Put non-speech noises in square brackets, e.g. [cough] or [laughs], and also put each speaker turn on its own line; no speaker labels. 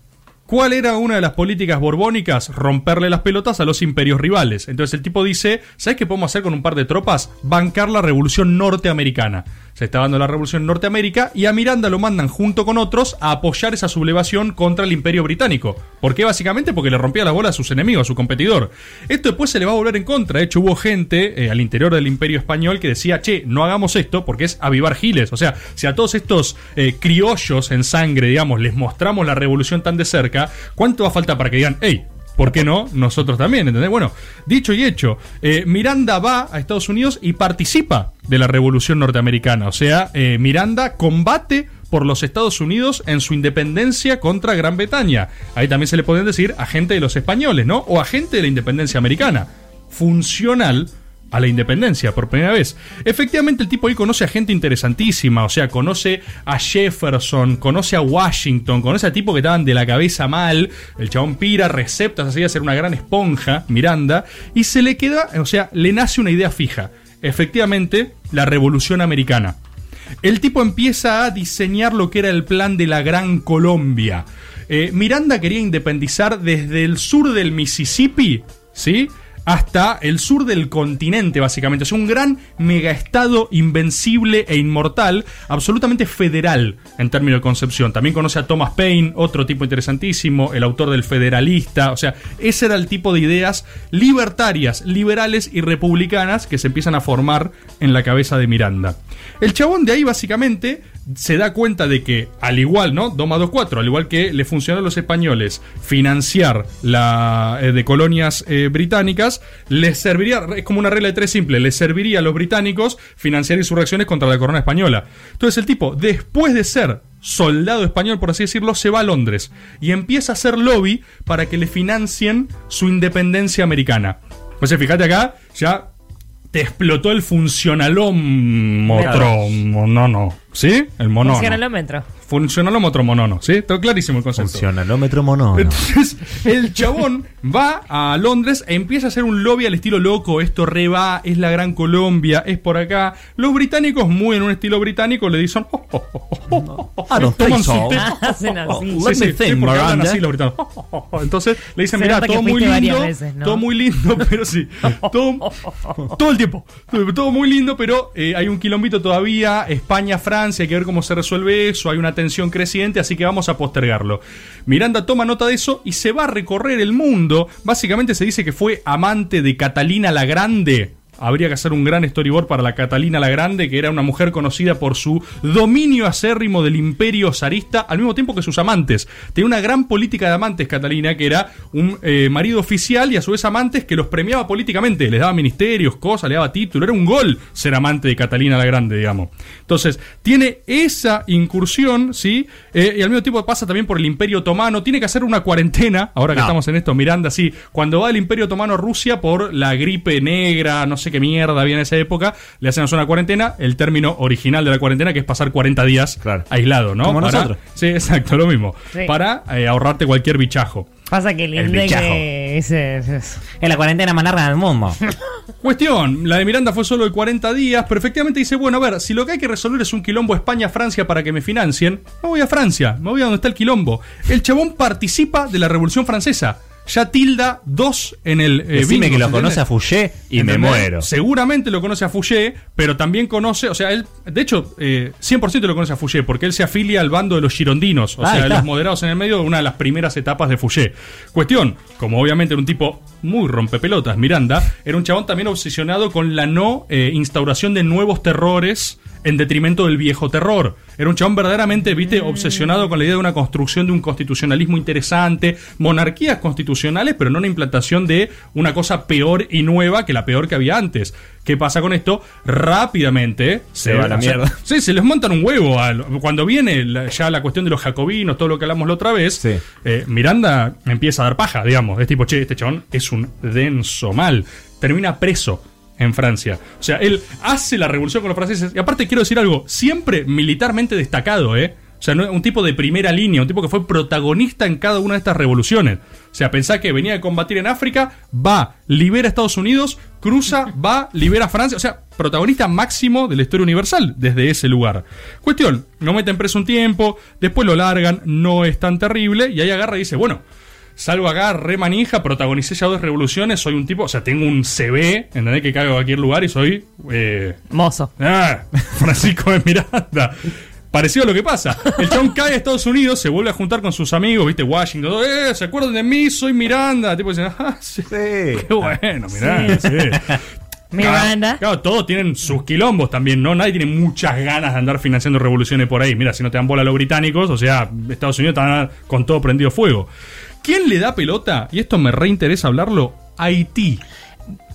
¿Cuál era una de las políticas borbónicas? Romperle las pelotas a los imperios rivales. Entonces el tipo dice, ¿sabes qué podemos hacer con un par de tropas? Bancar la revolución norteamericana. Se está dando la revolución en Norteamérica y a Miranda lo mandan junto con otros a apoyar esa sublevación contra el imperio británico. ¿Por qué? Básicamente porque le rompía la bola a sus enemigos, a su competidor. Esto después se le va a volver en contra. De hecho, hubo gente eh, al interior del imperio español que decía, che, no hagamos esto porque es avivar giles. O sea, si a todos estos eh, criollos en sangre, digamos, les mostramos la revolución tan de cerca, ¿cuánto va a falta para que digan, hey, ¿Por qué no? Nosotros también, ¿entendés? Bueno, dicho y hecho, eh, Miranda va a Estados Unidos y participa de la revolución norteamericana. O sea, eh, Miranda combate por los Estados Unidos en su independencia contra Gran Bretaña. Ahí también se le pueden decir agente de los españoles, ¿no? O agente de la independencia americana. Funcional a la independencia por primera vez. Efectivamente, el tipo ahí conoce a gente interesantísima, o sea, conoce a Jefferson, conoce a Washington, conoce a tipos que estaban de la cabeza mal. El chabón pira, receptas así a ser una gran esponja, Miranda, y se le queda, o sea, le nace una idea fija. Efectivamente, la revolución americana. El tipo empieza a diseñar lo que era el plan de la Gran Colombia. Eh, Miranda quería independizar desde el sur del Mississippi, ¿sí? Hasta el sur del continente, básicamente. O sea, un gran megaestado invencible e inmortal, absolutamente federal en términos de concepción. También conoce a Thomas Paine, otro tipo interesantísimo, el autor del Federalista. O sea, ese era el tipo de ideas libertarias, liberales y republicanas que se empiezan a formar en la cabeza de Miranda. El chabón de ahí, básicamente, se da cuenta de que, al igual, ¿no? 2 más 2, 4, al igual que le funcionó a los españoles financiar la eh, de colonias eh, británicas, les serviría, es como una regla de tres simple, les serviría a los británicos financiar insurrecciones contra la corona española. Entonces el tipo, después de ser soldado español, por así decirlo, se va a Londres y empieza a hacer lobby para que le financien su independencia americana. Entonces, fíjate acá, ya te explotó el funcionalómetro. No, no. ¿Sí? El monono.
Funcionalómetro.
Funcionalómetro monono. ¿Sí? Está clarísimo el concepto.
Funcionalómetro mono.
Entonces, el chabón va a Londres e empieza a hacer un lobby al estilo loco. Esto re va, es la Gran Colombia, es por acá. Los británicos, muy en un estilo británico, le dicen. "Oh, oh, oh, oh, oh". Toman
so. [laughs]
Hacen así.
Let me
Sí, sí,
think,
sí, porque hablan
Miranda.
así los británicos. Entonces le dicen, mira, todo muy lindo,
veces, ¿no?
todo muy lindo, [laughs] pero sí, todo, todo el tiempo, todo muy lindo, pero eh, hay un quilombito todavía, España, Francia, hay que ver cómo se resuelve eso, hay una tensión creciente, así que vamos a postergarlo. Miranda toma nota de eso y se va a recorrer el mundo, básicamente se dice que fue amante de Catalina la Grande, Habría que hacer un gran storyboard para la Catalina la Grande, que era una mujer conocida por su dominio acérrimo del imperio zarista, al mismo tiempo que sus amantes. Tenía una gran política de amantes, Catalina, que era un eh, marido oficial y a su vez amantes que los premiaba políticamente. Les daba ministerios, cosas, le daba título. Era un gol ser amante de Catalina la Grande, digamos. Entonces, tiene esa incursión, ¿sí? Eh, y al mismo tiempo pasa también por el imperio otomano. Tiene que hacer una cuarentena, ahora que
No.
estamos en esto, Miranda, sí. Cuando va el imperio otomano a Rusia por la gripe negra, no sé qué mierda había en esa época, le hacen hacer una cuarentena, el término original de la cuarentena, que es pasar 40 días
Claro.
aislado, ¿no?
Como
Para-
nosotros.
Sí, exacto, lo mismo.
Sí.
Para eh, ahorrarte cualquier bichajo.
Pasa que el
El bichajo.
ese-
Es la cuarentena más larga del mundo. [laughs]
Cuestión, la de Miranda fue solo de 40 días, pero efectivamente dice, bueno, a ver, si lo que hay que resolver es un quilombo España-Francia para que me financien, me voy a Francia, me voy a donde está el quilombo. El chabón participa de la Revolución Francesa. Ya tilda dos en el... eh,
Decime
bingo,
que lo
¿se
conoce a? Fouché y me muero.
Seguramente lo conoce a Fouché, pero también conoce, o sea, él, de hecho, eh, 100% lo conoce a Fouché, porque él se afilia al bando de los girondinos, o
Ah,
sea,
está.
los moderados en el medio de una de las primeras etapas de Fouché. Cuestión, como obviamente era un tipo muy rompepelotas, Miranda, era un chabón también obsesionado con la no eh, instauración de nuevos terrores en detrimento del viejo terror. Era un chabón verdaderamente, viste, obsesionado con la idea de una construcción de un constitucionalismo interesante, monarquías constitucionales, pero no una implantación de una cosa peor y nueva que la peor que había antes. ¿Qué pasa con esto? Rápidamente
Se va a la mierda.
Sí, se les montan un huevo. al- Cuando viene la- ya la cuestión de los jacobinos, todo lo que hablamos la otra vez,
Sí.
eh, Miranda empieza a dar paja, digamos. Es tipo, che, este chabón es un denso mal. Termina preso en Francia. O sea, él hace la revolución con los franceses. Y aparte quiero decir algo, siempre militarmente destacado, ¿eh? O sea, no, un tipo de primera línea, un tipo que fue protagonista en cada una de estas revoluciones. O sea, pensá que venía a combatir en África, va, libera a Estados Unidos, cruza, va, libera a Francia. O sea, protagonista máximo de la historia universal desde ese lugar. Cuestión, lo meten preso un tiempo, después lo largan, no es tan terrible, y ahí agarra y dice, bueno, salgo acá, re manija, protagonicé ya dos revoluciones, soy un tipo, o sea, tengo un CV, ¿entendés? Que caigo a cualquier lugar y soy... eh,
Mozo.
Ah, [laughs] Francisco de Miranda. Parecido a lo que pasa. El chabón cae a Estados Unidos, se vuelve a juntar con sus amigos, ¿viste? Washington. todo, Eh, ¿se acuerdan de mí? Soy Miranda. Tipo dicen, ah, sí. [laughs] Qué bueno, Miranda, sí.
Miranda.
Claro, claro, todos tienen sus quilombos también, ¿no? Nadie tiene muchas ganas de andar financiando revoluciones por ahí. Mira, si no te dan bola los británicos, o sea, Estados Unidos está con todo prendido fuego. ¿Quién le da pelota? Y esto me reinteresa hablarlo. Haití.